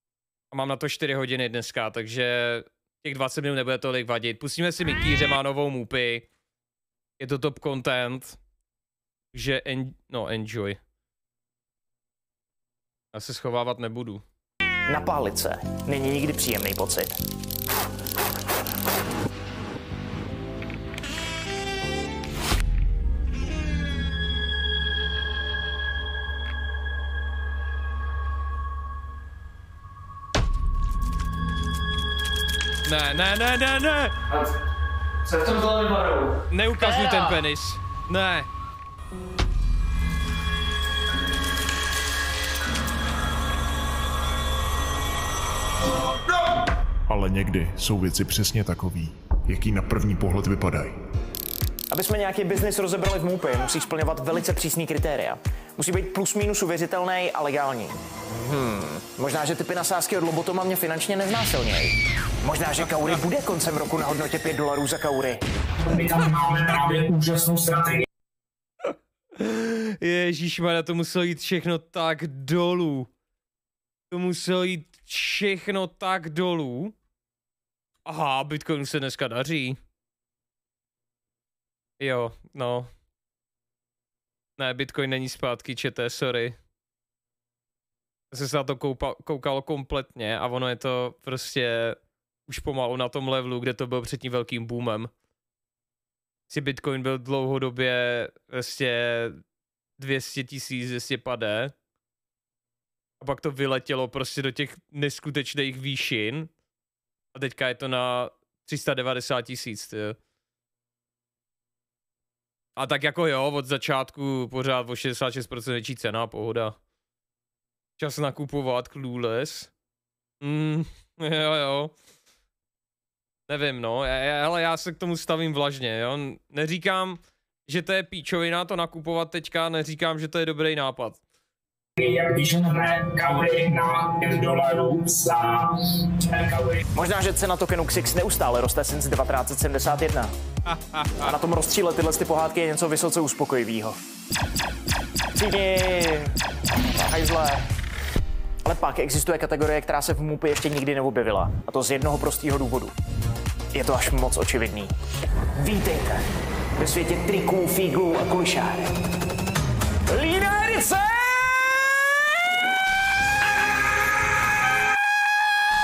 A mám na to 4 hodiny dneska, takže těch 20 minut nebude tolik vadit. Pustíme si Mikýře, má novou můpy. Je to top content. Takže en, no, enjoy. Já se schovávat nebudu. Napálit se není nikdy příjemný pocit. Ne, ne, ne, ne, ne! Co v tom zlém baru? Neukazuj ten penis. Ne. Ale někdy jsou věci přesně takový, jaký na první pohled vypadají. Aby jsme nějaký biznis rozebrali v MUPy, musí splňovat velice přísný kritéria. Musí být plus minus uvěřitelný a legální. Hmm, možná, že typy nasázky od Lobotoma mě finančně neznásilnějí. Možná, že Kaury bude koncem roku na hodnotě 5 dolarů za Kaury. My tam máme právě úžasnou strategii. Ježíš, na to muselo jít všechno tak dolů. To muselo jít všechno tak dolů. Aha, Bitcoinu se dneska daří. Jo, no. Ne, Bitcoin není zpátky, čete, sorry. Jsem se na to koupa, koukal kompletně a ono je to prostě už pomalu na tom levelu, kde to byl před tím velkým boomem. Si Bitcoin byl dlouhodobě prostě 200 tisíc, 250 a pak to vyletělo prostě do těch neskutečných výšin a teďka je to na 390 tisíc, A tak jako jo, od začátku pořád o 66% větší cena, pohoda. Čas nakupovat Clueless. Mm, jo, jo. Nevím, no, ale já se k tomu stavím vlažně, jo. Neříkám, že to je píčovina to nakupovat teďka, neříkám, že to je dobrý nápad. Možná, že cena tokenu XIX neustále roste since 1971. A na tom rozstříle tyhle ty pohádky je něco vysoce uspokojivého. Cíni, hajzle. Ale pak existuje kategorie, která se v MUPy ještě nikdy neobjevila. A to z jednoho prostého důvodu. Je to až moc očividný. Vítejte ve světě triků, fíglů a kulišárek. Lína